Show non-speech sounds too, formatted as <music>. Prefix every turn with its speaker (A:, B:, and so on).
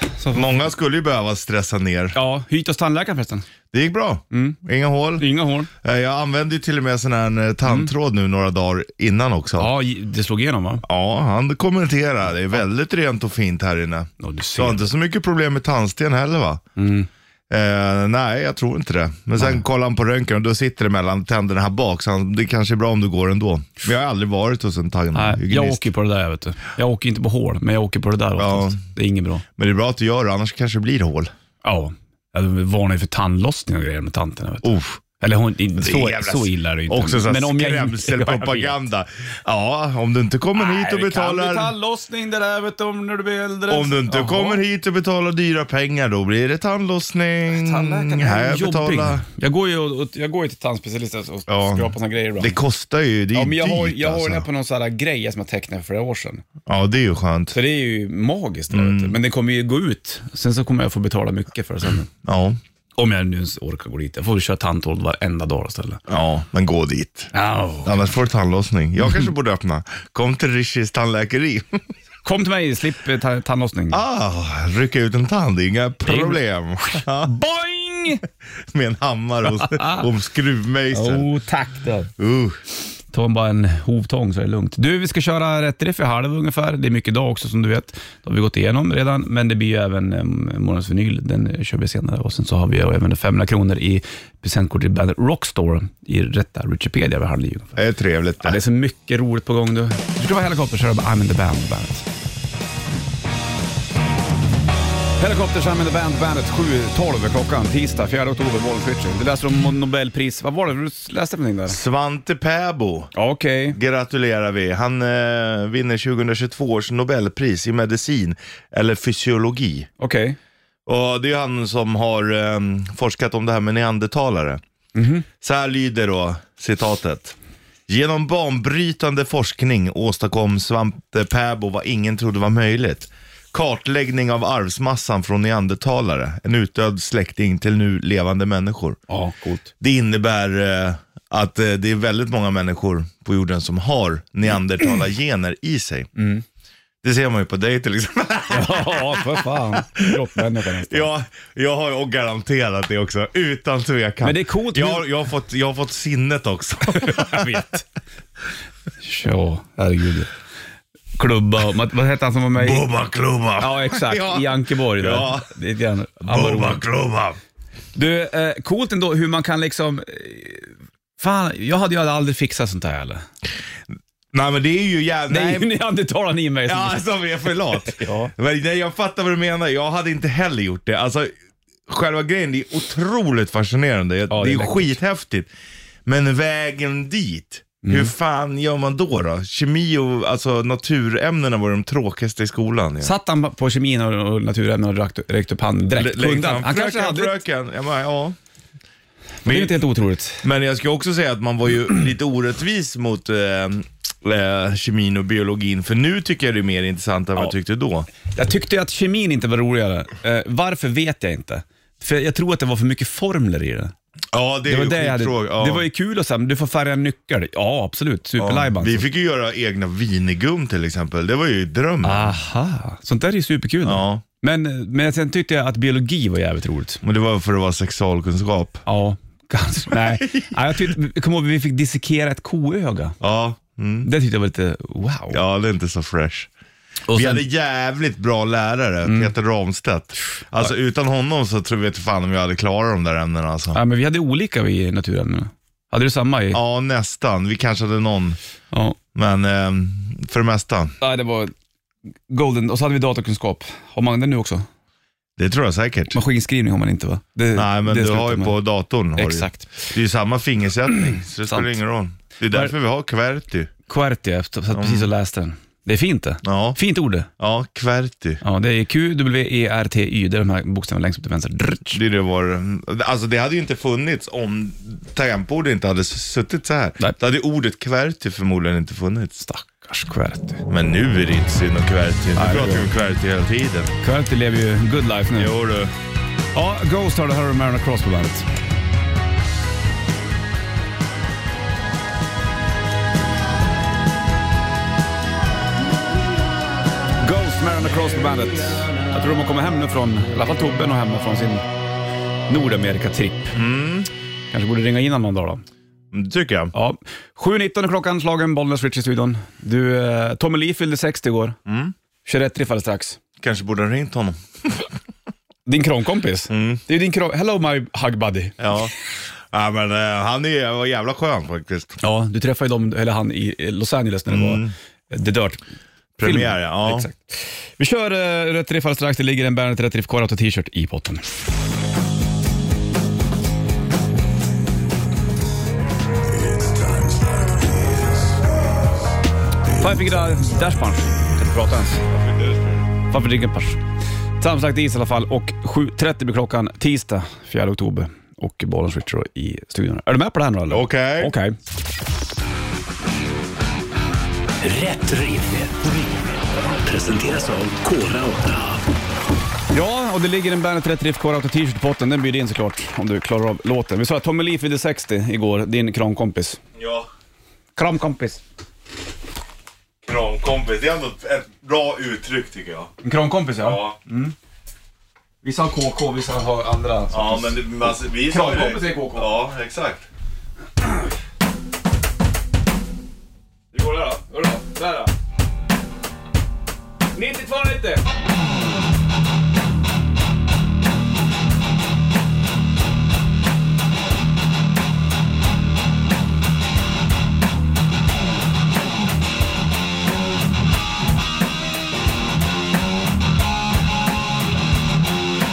A: Många skulle ju behöva stressa ner.
B: Ja, hyrt hos tandläkaren förresten.
A: Det gick bra.
B: Mm.
A: Inga hål.
B: Inga hål.
A: Eh, Jag använde ju till och med sån här eh, tandtråd nu några dagar innan också.
B: Ja, det slog igenom va?
A: Ja, han kommenterar. Det är väldigt rent och fint här inne.
B: Ja, du
A: Du har
B: ser.
A: inte så mycket problem med tandsten heller va?
B: Mm.
A: Eh, nej, jag tror inte det. Men sen kollar han på röntgen och då sitter det mellan tänderna här bak. Så han, det kanske är bra om du går ändå. Men jag har aldrig varit hos en
B: Nej, jag
A: tandhygienist.
B: åker på det där vet du. Jag åker inte på hål, men jag åker på det där oftast. Det är inget bra.
A: Men det är bra att du gör det, annars kanske det blir hål.
B: Ja, jag varnar ju för tandlossning och grejer med tanterna vet du.
A: Uff.
B: Eller hon, det-
A: Det är
B: så,
A: Oh. jävla-
B: så illa är det ju inte. <laughs>
A: Också sån
B: jag-
A: skrämselpropaganda. Ja, om du inte kommer
B: Jag vet.
A: hit och
B: Nej, det kan bli
A: betalar...
B: tandlossning det där vet du om när du blir äldre.
A: Om du inte
B: Jaha.
A: kommer hit och betalar dyra pengar, då blir det tandlossning.
B: Tandläkaren är
A: Här
B: jobbig.
A: betala.
B: Jag går ju, och, och- jag går ju till tandspecialisten och
A: Ja.
B: skrapar såna grejer ibland.
A: Det kostar ju, det är
B: ja,
A: ju
B: men jag har,
A: dyrt
B: jag har
A: alltså.
B: den här på någon sån här grej som jag tecknade för flera år sedan.
A: Ja, det är ju skönt.
B: Så det är ju magiskt.
A: Mm.
B: där, Vet du. Men det kommer ju gå ut. Sen så kommer jag få betala mycket för det sen.
A: Ja.
B: Om jag nu ens orkar gå dit. Jag får väl köra tandvård varenda dag istället.
A: ja, men gå dit.
B: Oh.
A: Annars får du tandlossning.
B: Mm.
A: Jag kanske borde öppna. Kom till Rishis
B: <laughs>
A: tandläkeri.
B: Kom till mig, slipp eh, ta- tandlossning.
A: Ah, rycka ut en tand, inga
B: <laughs>
A: problem. Ja,
B: Boing!
A: Med en hammare
B: <laughs>
A: och, och skruvmejsel.
B: Oh, tack då.
A: Uh.
B: Ta bara en hovtång så är det lugnt. Du, vi ska köra rätt riff i halv ungefär. Det är mycket idag också som du vet. Det har vi gått igenom redan, men det blir ju även eh, morgonens vinyl. Den eh, kör vi senare. Och sen så har vi ju även 500 kronor i presentkort till bandet Rockstore i rätta Richipedia vid halv nio ungefär.
A: Det är trevligt
B: Ja, det är
A: det.
B: så mycket roligt på gång du. Du ska vara Helicopters här och bara, I'm in the band, bandet. Helicopters, I'm in the band, bandet 7.12 är klockan, tisdag 4 oktober, Wolf Du läser om Nobelpris, vad var det du läste för någonting där?
A: Svante Pääbo.
B: Ja, Okej.
A: gratulerar vi. Han eh, vinner 2022 års Nobelpris i medicin eller fysiologi.
B: Okej.
A: Och det är han som har eh, forskat om det här med neandertalare. Så här lyder då citatet. Genom banbrytande forskning åstadkom Svante Pääbo vad ingen trodde var möjligt. Kartläggning av arvsmassan från neandertalare, en utdöd släkting till nu levande människor.
B: Ja, coolt.
A: Det innebär eh, att eh, det är väldigt många människor på jorden som har neandertalargener i sig.
B: Mm.
A: Det ser man ju på dig till exempel.
B: <laughs>
A: <laughs>
B: Ja, för fan. Kroppmänniska nästan.
A: ja, jag har och garanterat det också, utan tvekan.
B: Men det är coolt
A: Jag,
B: hur-
A: har- jag, har, fått, jag har fått sinnet också. <laughs>
B: Jag vet. Ja, herregud. Klubba och, vad vad hette han som var med i...
A: Boba klubba.
B: Ja, exakt.
A: Ja.
B: I Ankeborg. Där.
A: Ja.
B: Det är lite grann- han var
A: Boba
B: rolig.
A: klubba.
B: Du, eh, coolt ändå hur man kan liksom... eh, Fan, jag hade ju aldrig fixat sånt här heller.
A: Nej men det är ju jävligt...
B: Nej, det är ju neandertalaren i mig som...
A: Ja, alltså, som är för lat.
B: <laughs> Ja.
A: Men nej, jag fattar vad du menar. Jag hade inte heller gjort det. Alltså, själva grejen, det är otroligt fascinerande.
B: det är
A: det är,
B: läckert.
A: skithäftigt. Men vägen dit, hur
B: Mm.
A: fan gör man då? då? Kemi och alltså, naturämnena var de tråkigaste i skolan. Ja.
B: Satt han på kemin och och naturämnen och drack- räckte upp handen
A: L-
B: direkt?
A: lägg
B: Kunde
A: fram
B: han? Han kanske
A: fröken,
B: hade...
A: fröken. Ja, men, ja.
B: Det är inte helt otroligt.
A: Men jag ska också säga att man var
B: <clears throat>
A: ju lite orättvis mot eh, eh, kemin och biologin, för nu tycker jag det är mer intressant än vad
B: Ja.
A: jag tyckte då.
B: Jag tyckte ju att kemin inte var roligare. Eh, varför vet jag inte. För jag tror att det var för mycket formler i det.
A: Ja, det,
B: Det
A: är
B: var,
A: ju
B: det, jag hade,
A: skittråkigt. Ja.
B: det var ju kul och så här, men du får färga en nyckel. Ja, absolut.
A: Ja,
B: Superlajban.
A: Vi fick ju göra egna vinigum till exempel. Det var ju drömmen.
B: Ah. Aha, sånt där är ju superkul. då.
A: Ja.
B: Men, men sen tyckte jag att biologi var jävligt roligt.
A: Men det var för att vara sexualkunskap.
B: Ja, <laughs> kanske. Nej, ja, jag, tyckte, jag kommer ihåg att vi fick dissekera ett koöga.
A: Ja, mm.
B: Det tyckte jag var lite wow.
A: ja det är inte så fresh.
B: och
A: Vi
B: sen, Mm.
A: hade jävligt bra lärare, Peter Ramstedt. Alltså
B: Ah.
A: utan honom så tror jag inte fan om jag hade klarat de där ämnena alltså.
B: ja, men vi hade olika vi i naturämnena. Hade du samma i?
A: Ja, nästan. Vi kanske hade någon,
B: Ja.
A: men eh, för det mesta.
B: Nej, det var golden. Och så hade vi datakunskap. Har man den nu också?
A: Det tror jag säkert.
B: Maskinskrivning har man inte va? Det,
A: Nej, men
B: det
A: du
B: slutar
A: har ju
B: man.
A: på datorn. Har du ju.
B: Exakt.
A: Det är ju samma fingersättning, så det spelar
B: <clears throat> Sant.
A: ingen roll. Det är därför vi har kverty.
B: QWERTY, jag satt precis och läste den. Det är fint det.
A: Mm. Ja.
B: Fint ord det.
A: Ja, kverty.
B: Ja, det är E, Q-W-E-R-T-Y, det är de här bokstäverna längst upp till vänster. Drrrt.
A: Det, är det, var, alltså det hade ju inte funnits om tangentbordet inte hade suttit så här.
B: Nej.
A: Då hade ju ordet kverty förmodligen inte funnits.
B: Stackars QWERTY.
A: Men nu är det inte synd om kverty. Nu pratar vi om kverty hela tiden.
B: QWERTY lever ju good life nu.
A: Jo du.
B: Ja, Ghost har det här och Marina Cross på bandet. Ghost, Marina Cross på bandet. Jag tror de har kommit hem nu från, i alla fall Tobben och hemma från sin Nordamerika-tripp. Kanske borde ringa in honom någon dag då.
A: Det tycker jag.
B: Ja. 7.19 är klockan, slagen Bollnäs Rich i studion. Du, eh, Tommy Lee fyllde 60 igår. Mm. 21 träffade strax.
A: Kanske borde ha ringt honom.
B: Din kronkompis. Det är din kron... Hello my hug buddy.
A: Ja. ja men eh, han är, var jävla skön faktiskt.
B: Ja, du träffade ju dem, eller han i Los Angeles när det var eh, The Dirt.
A: Mm. Premiär ja.
B: Exakt. Vi kör eh, Rätt Riff alldeles strax. Det ligger en Bandet Rätt Riff Core t-shirt i potten. Five Finger Dash Punch. Kan inte prata ens. Varför dricker en punch? Samsagt is i alla fall och 7.30 blir klockan tisdag 4 oktober. Och Bollens Richard i studion. Är du med på det här nu eller?
A: Okej.
B: Okej.
C: Rätt riff. Presenteras av Kora 8.
B: Ja, och det ligger en Bandet Rätt Riff Core Auto T-shirt i potten. Den bjuder in såklart om du klarar av låten. Vi sa att Tommy Lee fyllde 60 igår, din kramkompis.
A: Ja.
B: Kramkompis.
A: Kramkompis, det är ändå ett bra uttryck tycker jag.
B: En kramkompis ja. Vissa har KK, vissa har andra.
A: Ja, men det, men alltså, vi sa ju det-
B: Kravkompis är KK.
A: Ja, exakt. Hur går det då?
B: Hörru då, där då. 9290!